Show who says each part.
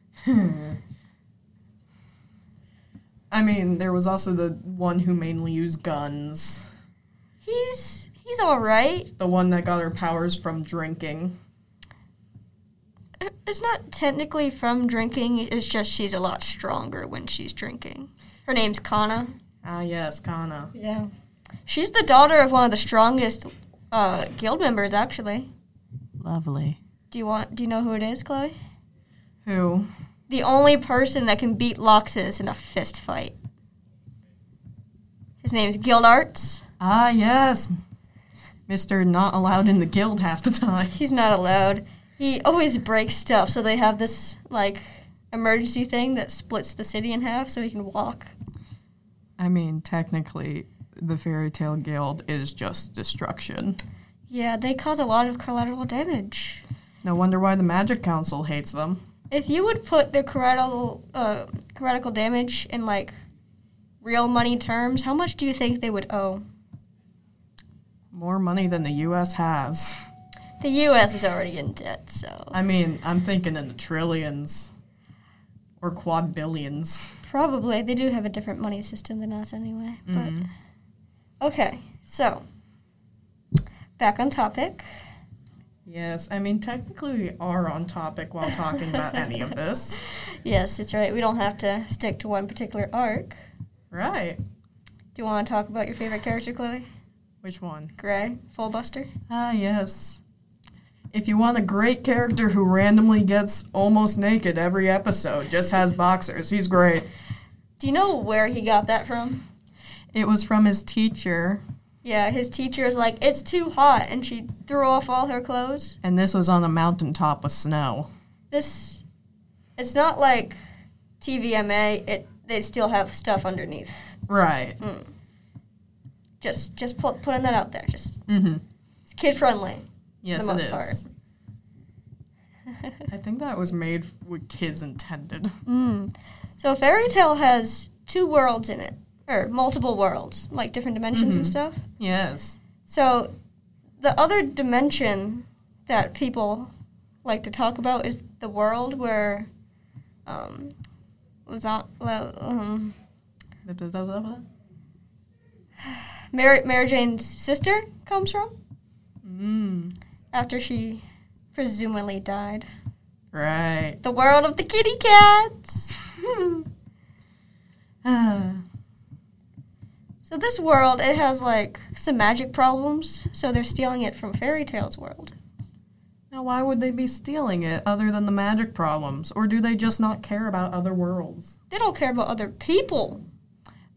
Speaker 1: I mean, there was also the one who mainly used guns,
Speaker 2: He's he's all right.
Speaker 1: the one that got her powers from drinking.
Speaker 2: It's not technically from drinking, it's just she's a lot stronger when she's drinking. Her name's Kana.
Speaker 1: Ah, yes, Kana.
Speaker 2: Yeah. She's the daughter of one of the strongest uh, guild members, actually.
Speaker 1: Lovely.
Speaker 2: Do you want? Do you know who it is, Chloe?
Speaker 1: Who?
Speaker 2: The only person that can beat Loxus in a fist fight. His name's Guildarts.
Speaker 1: Ah, yes. Mr. Not Allowed in the Guild half the time.
Speaker 2: He's not allowed. He always breaks stuff, so they have this like emergency thing that splits the city in half, so he can walk.
Speaker 1: I mean, technically, the Fairy Tale Guild is just destruction.
Speaker 2: Yeah, they cause a lot of collateral damage.
Speaker 1: No wonder why the Magic Council hates them.
Speaker 2: If you would put the cortical uh, cortical damage in like real money terms, how much do you think they would owe?
Speaker 1: More money than the U.S. has.
Speaker 2: The U.S. is already in debt, so
Speaker 1: I mean, I'm thinking in the trillions or quad billions.
Speaker 2: probably they do have a different money system than us anyway. But okay, so back on topic.
Speaker 1: Yes, I mean, technically we are on topic while talking about any of this.
Speaker 2: Yes, it's right. We don't have to stick to one particular arc.
Speaker 1: Right.
Speaker 2: Do you want to talk about your favorite character, Chloe?
Speaker 1: Which one?
Speaker 2: Gray, Full Buster.
Speaker 1: Ah, yes. If you want a great character who randomly gets almost naked every episode, just has boxers, he's great.
Speaker 2: Do you know where he got that from?
Speaker 1: It was from his teacher,
Speaker 2: Yeah, his teacher is like, it's too hot, and she threw off all her clothes.
Speaker 1: and this was on a mountaintop with snow.
Speaker 2: This, it's not like TVMA. It they still have stuff underneath. Hmm.
Speaker 1: Right.
Speaker 2: Just just pu- putting that out there. Just
Speaker 1: Mm-hmm.
Speaker 2: it's kid friendly.
Speaker 1: Yes,
Speaker 2: the
Speaker 1: it
Speaker 2: most
Speaker 1: is. I think that was made with kids intended.
Speaker 2: Mm. So fairy tale has two worlds in it, or multiple worlds, like different dimensions and
Speaker 1: Mhm.
Speaker 2: stuff.
Speaker 1: Yes.
Speaker 2: So the other dimension that people like to talk about is the world where um, was on, well, um, Mary, Mary Jane's sister comes from
Speaker 1: Mm.
Speaker 2: after she presumably died.
Speaker 1: Right.
Speaker 2: The world of the kitty cats.
Speaker 1: Ah.
Speaker 2: So this world, it has like some magic problems. So they're stealing it from fairy tales world.
Speaker 1: Now, why would they be stealing it other than the magic problems? Or do they just not care about other worlds?
Speaker 2: They don't care about other people.